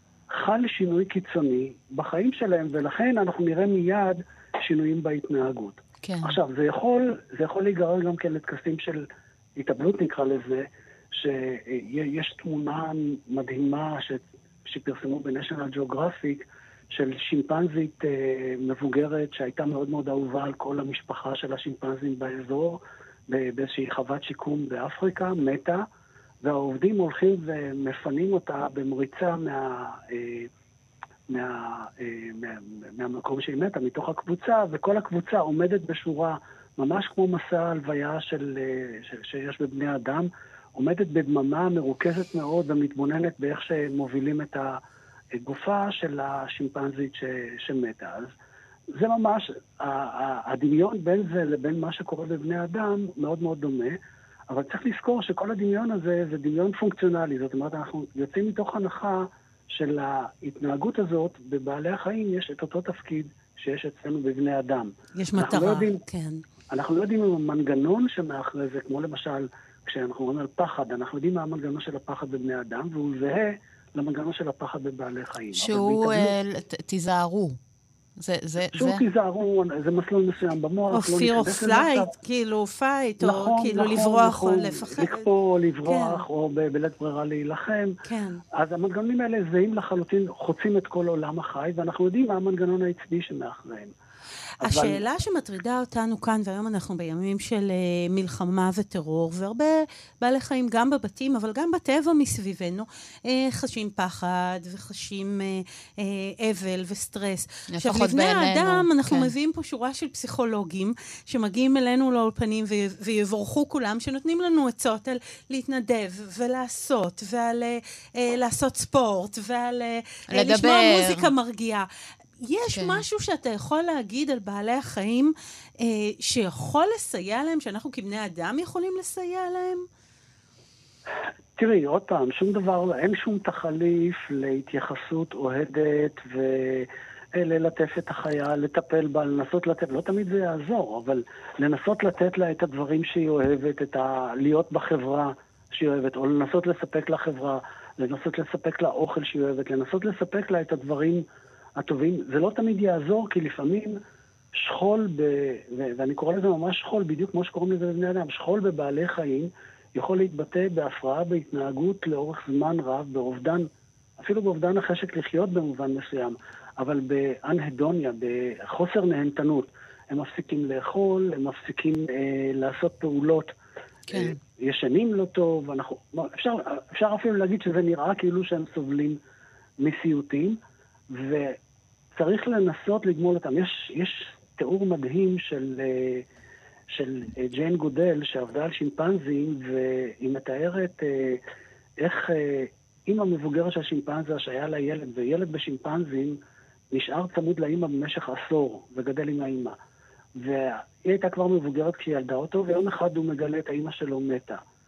חל שינוי קיצוני בחיים שלהם, ולכן אנחנו נראה מיד שינויים בהתנהגות. כן. עכשיו, זה יכול, זה יכול להיגרר גם כן לטקסים של התאבלות, נקרא לזה, שיש תמונה מדהימה ש, שפרסמו בניישנל ג'אוגרפיק של שימפנזית אה, מבוגרת שהייתה מאוד מאוד אהובה על כל המשפחה של השימפנזים באזור, באיזושהי חוות שיקום באפריקה, מתה. והעובדים הולכים ומפנים אותה במריצה מה, אה, מה, אה, מה, מהמקום שהיא מתה, מתוך הקבוצה, וכל הקבוצה עומדת בשורה, ממש כמו מסע ההלוויה של, אה, של, שיש בבני אדם, עומדת בדממה מרוכזת מאוד ומתבוננת באיך שמובילים את הגופה של השימפנזית ש, שמתה. אז זה ממש, הדמיון בין זה לבין מה שקורה בבני אדם מאוד מאוד דומה. אבל צריך לזכור שכל הדמיון הזה זה דמיון פונקציונלי. זאת אומרת, אנחנו יוצאים מתוך הנחה של ההתנהגות הזאת, בבעלי החיים יש את אותו תפקיד שיש אצלנו בבני אדם. יש מטרה, לא יודעים, כן. אנחנו לא יודעים אם המנגנון שמאחרי זה, כמו למשל, כשאנחנו אומרים על פחד, אנחנו יודעים מה המנגנון של הפחד בבני אדם, והוא זהה למנגנון של הפחד בבעלי חיים. שהוא, uh, תיזהרו. זה, זה, שוב זה... תיזהרו, זה מסלול מסוים במוח. או לא fear of flight, כאילו פייט, נכון, או כאילו נכון, לברוח נכון, או לפחד. לקפוא, לברוח, כן. או בלית ברירה להילחם. כן. אז המנגנונים האלה זהים לחלוטין, חוצים את כל עולם החי, ואנחנו יודעים מה המנגנון העצבי שמאחריהם. השאלה אבל... שמטרידה אותנו כאן, והיום אנחנו בימים של uh, מלחמה וטרור, והרבה בעלי חיים, גם בבתים, אבל גם בטבע מסביבנו, uh, חשים פחד וחשים uh, uh, אבל וסטרס. עכשיו, לבני האדם, אנחנו כן. מביאים פה שורה של פסיכולוגים שמגיעים אלינו לאולפנים ויבורכו כולם, שנותנים לנו עצות על להתנדב ולעשות, ועל uh, לעשות ספורט, ועל uh, לשמוע מוזיקה מרגיעה. יש כן. משהו שאתה יכול להגיד על בעלי החיים אה, שיכול לסייע להם, שאנחנו כבני אדם יכולים לסייע להם? תראי, עוד פעם, שום דבר, אין שום תחליף להתייחסות אוהדת וללטף את החיה, לטפל בה, לנסות לתת, לא תמיד זה יעזור, אבל לנסות לתת לה את הדברים שהיא אוהבת, את ה... להיות בחברה שהיא אוהבת, או לנסות לספק לה חברה, לנסות לספק לה אוכל שהיא אוהבת, לנסות לספק לה את הדברים הטובים. זה לא תמיד יעזור, כי לפעמים שכול, ב, ואני קורא לזה ממש שכול, בדיוק כמו שקוראים לזה בבני אדם, שכול בבעלי חיים יכול להתבטא בהפרעה בהתנהגות לאורך זמן רב, באובדן, אפילו באובדן החשק לחיות במובן מסוים, אבל באנהדוניה, בחוסר נהנתנות. הם מפסיקים לאכול, הם מפסיקים אה, לעשות פעולות. כן. אה, ישנים לא טוב, אנחנו, אפשר, אפשר אפילו להגיד שזה נראה כאילו שהם סובלים מסיוטים, ו, צריך לנסות לגמול אותם. יש, יש תיאור מדהים של, אה, של אה, ג'יין גודל, שעבדה על שימפנזים, והיא מתארת אה, איך אימא מבוגרת של שימפנזה שהיה לה ילד, וילד בשימפנזים נשאר צמוד לאימא במשך עשור, וגדל עם האימא. והיא הייתה כבר מבוגרת כשהיא ילדה אותו, ויום אחד הוא מגלה את האימא שלו מתה.